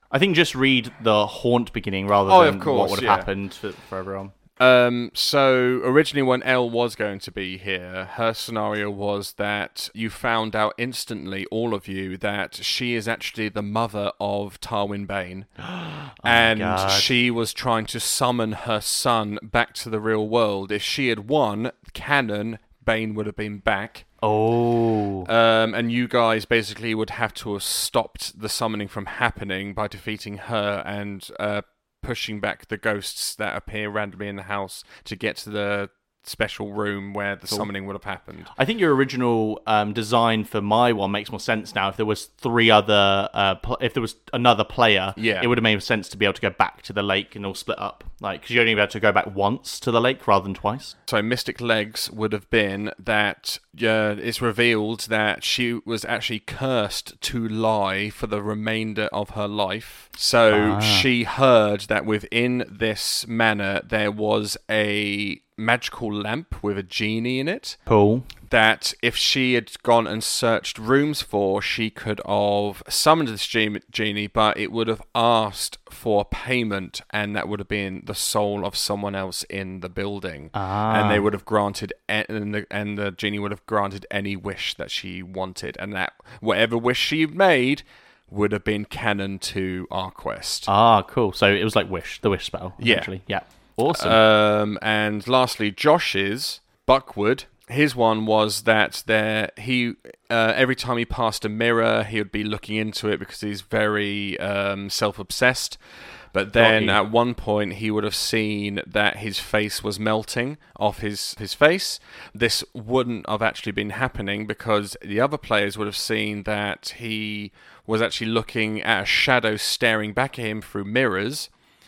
I think just read the haunt beginning rather Oh, than of course, what would have yeah. happened for, for everyone. Um, so originally, when Elle was going to be here, her scenario was that you found out instantly, all of you, that she is actually the mother of Tarwin Bane, and God. she was trying to summon her son back to the real world. If she had won, canon Bane would have been back. Oh. Um, and you guys basically would have to have stopped the summoning from happening by defeating her and uh, pushing back the ghosts that appear randomly in the house to get to the special room where the summoning would have happened. I think your original um, design for my one makes more sense now. If there was three other, uh, pl- if there was another player, Yeah. it would have made sense to be able to go back to the lake and all split up, like because you only be able to go back once to the lake rather than twice. So Mystic Legs would have been that uh, it's revealed that she was actually cursed to lie for the remainder of her life. So she heard that within this manor there was a magical lamp with a genie in it Cool. that if she had gone and searched rooms for, she could have summoned this gen- genie, but it would have asked for payment, and that would have been the soul of someone else in the building, and they would have granted, a- and the, and the genie would have granted any wish that she wanted, and that whatever wish she made would have been canon to our quest. Ah, cool. So it was like wish, the wish spell. Yeah. Essentially. Yeah. Awesome. Um, and lastly, Josh's Buckwood. His one was that there he uh, every time he passed a mirror, he would be looking into it because he's very um, self-obsessed. But then Got you. at one point, he would have seen that his face was melting off his his face. This wouldn't have actually been happening because the other players would have seen that he was actually looking at a shadow staring back at him through mirrors.